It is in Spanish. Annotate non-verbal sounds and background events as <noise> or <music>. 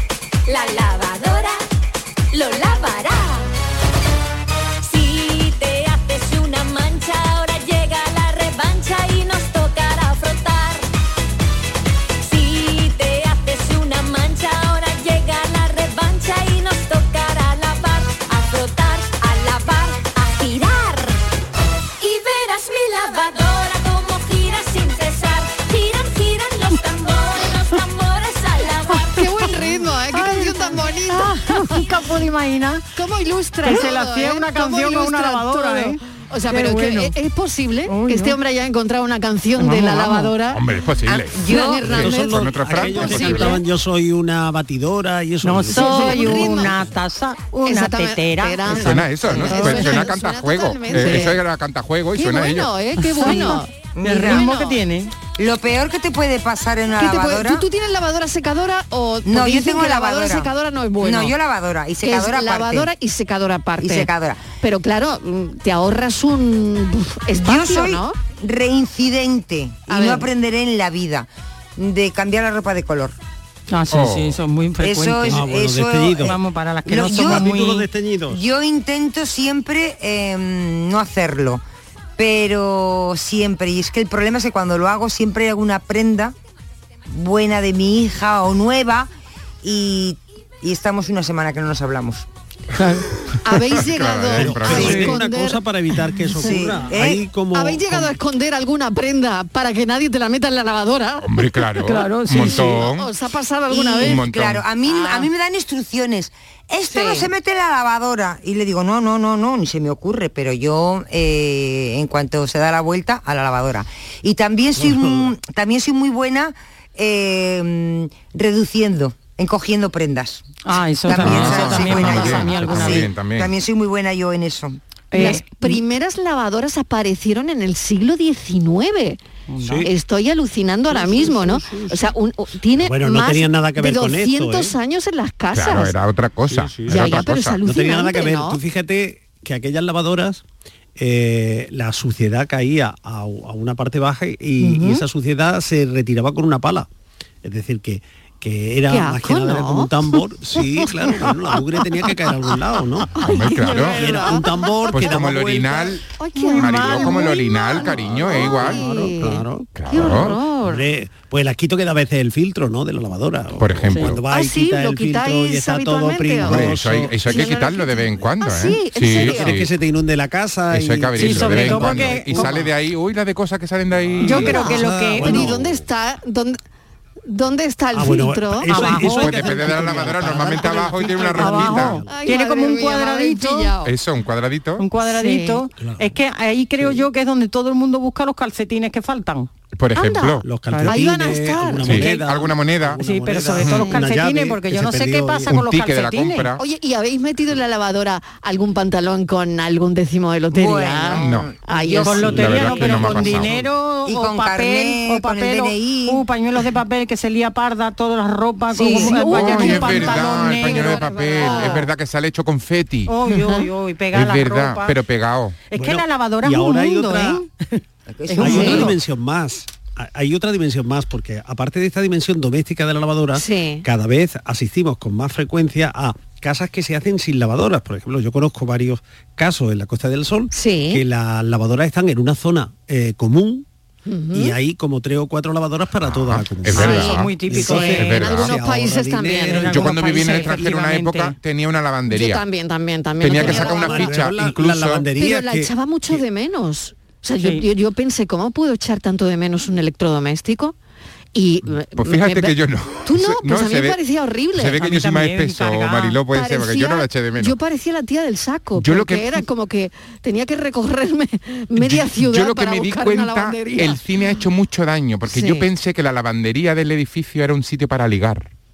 la lavadora lo lavará. Si te haces una mancha, ahora llega la revancha y nos tocará frotar. Si te haces una mancha, ahora llega la revancha y nos tocará lavar, a frotar, a lavar, a girar. Y verás mi lavadora como gira sin cesar. Giran, giran los tambores, los tambores al lavar. ¡Qué buen ritmo, eh! ¡Qué canción tan bonita! Ah, Nunca puedo imaginar cómo ilustra que se le todo, hacía ¿eh? una Cómo canción a una ilustra lavadora, todo. ¿eh? O sea, Qué pero que- bueno. ¿es, es posible Uy, que este no. hombre haya encontrado una canción de Vamos, la vamos. lavadora? Hombre, es posible. Ah, Yo- Sí, Hernández. con otro aquellos frasco, que posible. cantaban, yo soy una batidora y eso. No Yo soy un ritmo. una taza, una Exactamente, tetera. tetera. Suena eso, ¿no? Suena- suena- Pues suena a suena cantajuego. totalmente. Eh, eso era cantajuego y Qué suena bueno, ello. ¿eh? Qué bueno. El Mira. ritmo que tiene. Lo peor que te puede pasar en una ¿Qué te puede- lavadora... ¿tú, tú tienes lavadora secadora o No, porque yo dicen tengo que lavadora lavadora. secadora no es bueno? No, yo lavadora y Que es secadora aparte. lavadora y secadora aparte. Y secadora. Pero claro, mm, te ahorras un uf, espacio, Yo soy ¿no? reincidente A y ver. no aprenderé en la vida de cambiar la ropa de color. Ah, sí, Oh. sí, son muy frecuentes. Eso es- Ah, bueno, eso- desteñido. Vamos, para las que Lo- no yo- somos muy... Yo intento siempre eh, no hacerlo, pero siempre. Y es que el problema es que cuando lo hago siempre hay alguna prenda buena de mi hija o nueva y, y estamos una semana que no nos <laughs> hablamos. ¿Habéis <laughs> Claro, llegado hay un a problema. Pero hay una esconder... cosa para evitar que eso Sí, ocurra. ¿eh? Hay como ¿Habéis llegado a esconder alguna prenda para que nadie te la meta en la lavadora? Hombre, Oh, claro. Claro, sí, un montón. sí. ¿Os ha pasado alguna Y, vez? Un montón. Claro, a mí, Ah. a mí me dan instrucciones. Esto no se mete en la lavadora. Y le digo, no, no, no, no, ni se me ocurre, pero yo eh, en cuanto se da la vuelta, a la lavadora. Y también <laughs> soy, mu- también soy muy buena eh, reduciendo, encogiendo prendas. Ah, eso También también, soy- eso soy también me buena pasa a mí yo. alguna Sí, vez. Eh, también soy muy buena yo en eso. Las primeras lavadoras aparecieron en el siglo XIX. Sí. Estoy alucinando ahora mismo, ¿no? O sea, un- o- tiene Bueno, no más tenía nada que ver de con esto, ¿eh? 200 años en las casas. Claro, era otra cosa. Sí, sí. era Ya, otra ya, pero es cosa. no tenía nada que ver. ¿no? Tú fíjate que aquellas lavadoras, eh, la suciedad caía a, a una parte baja y, y Ujú. esa suciedad se retiraba con una pala. Es decir, que, que era Qué más que asco, nada era ¿no? como un tambor. Sí, claro, bueno, la mugre tenía que caer a algún lado, ¿no? Hombre, claro. Y Era un tambor Pues que como el daba vueltas. orinal, qué Mariló, mal, como el muy orinal, cariño, es igual. Claro, claro. Qué horror. Hombre, pues las quito que da a veces el filtro, ¿no? De la lavadora. Por ejemplo. Cuando va Ah, y sí, quita lo el filtro quitáis y está todo habitualmente, ¿o? pringoso. Hombre, eso hay, eso hay que quitarlo de vez en cuando, ¿eh? sí? ¿En serio? Quieres que se te inunde la casa. Eso hay y- que abrirlo Sí, de sobre vez en todo cuando. porque- Y sale de ahí, uy, la de cosas que salen de ahí. Yo creo que lo que... Ah, Bueno. ¿Y dónde está? ¿Dónde, dónde está el Ah, bueno, filtro? eso- eso Pues depende de la lavadora, normalmente abajo y tiene una Abajo. rosquita. Ay, Tiene madre como un mía, me habéis cuadradito. pillado. Eso, un cuadradito. un cuadradito. Es que ahí creo yo que es donde todo el mundo busca los calcetines que faltan. Por ejemplo, Anda, los ahí van a estar. alguna, Sí. moneda, alguna moneda. Sí, pero sobre todo los calcetines, porque yo no sé qué pasa con los calcetines. Oye, ¿y habéis metido en la lavadora algún pantalón con algún décimo de lotería? no. Ay, Yo es- con lotería no, pero me ha con pasado. dinero Y o con papel, carnet, o con el papel, o- DNI. uh, pañuelos de papel que se lía parda, todas las ropas, Uy, como eh, vaya con es un pantalón verdad, el pañuelo de negro. papel, es verdad que sale hecho confeti. Uy, uy, uy, pega es la verdad, ropa. pero pegado. Es que la lavadora es un ahora hay mundo, otra- ¿eh? Es un hay otra mundo. dimensión más. Ha- Hay otra dimensión más, porque aparte de esta dimensión doméstica de la lavadora, cada vez asistimos con más frecuencia a casas que se hacen sin lavadoras. Por ejemplo, yo conozco varios casos en la Costa del Sol que las lavadoras están en una zona eh, común y hay como tres o cuatro lavadoras para todas la comunidad. ¿Mm? Ah, es verdad. Sí, es muy típico, Entonces, eh, en algunos se ahorra países también, en dinero. Yo cuando viví en el extranjero una época tenía una Yo lavandería. también, también, también. Tenía lo que sacar una lavadora. ficha, la- la incluso. lavandería Pero la echaba mucho de menos. O sea, yo, Sí. yo, yo pensé, ¿cómo puedo echar tanto de menos un electrodoméstico? Y eh, Pues fíjate me- que yo no. Tú no, Se- pues a mí se me ve- parecía horrible. Se ve que yo soy más espeso, Mariló, puede ser, porque yo no la eché de menos. Yo parecía la tía del saco, Yo lo porque que- era como que tenía que recorrerme media ciudad <laughs> yo lo que para me di buscar una cuenta, lavandería. el cine ha hecho mucho daño, porque Sí. yo pensé que la lavandería del edificio era un sitio para ligar.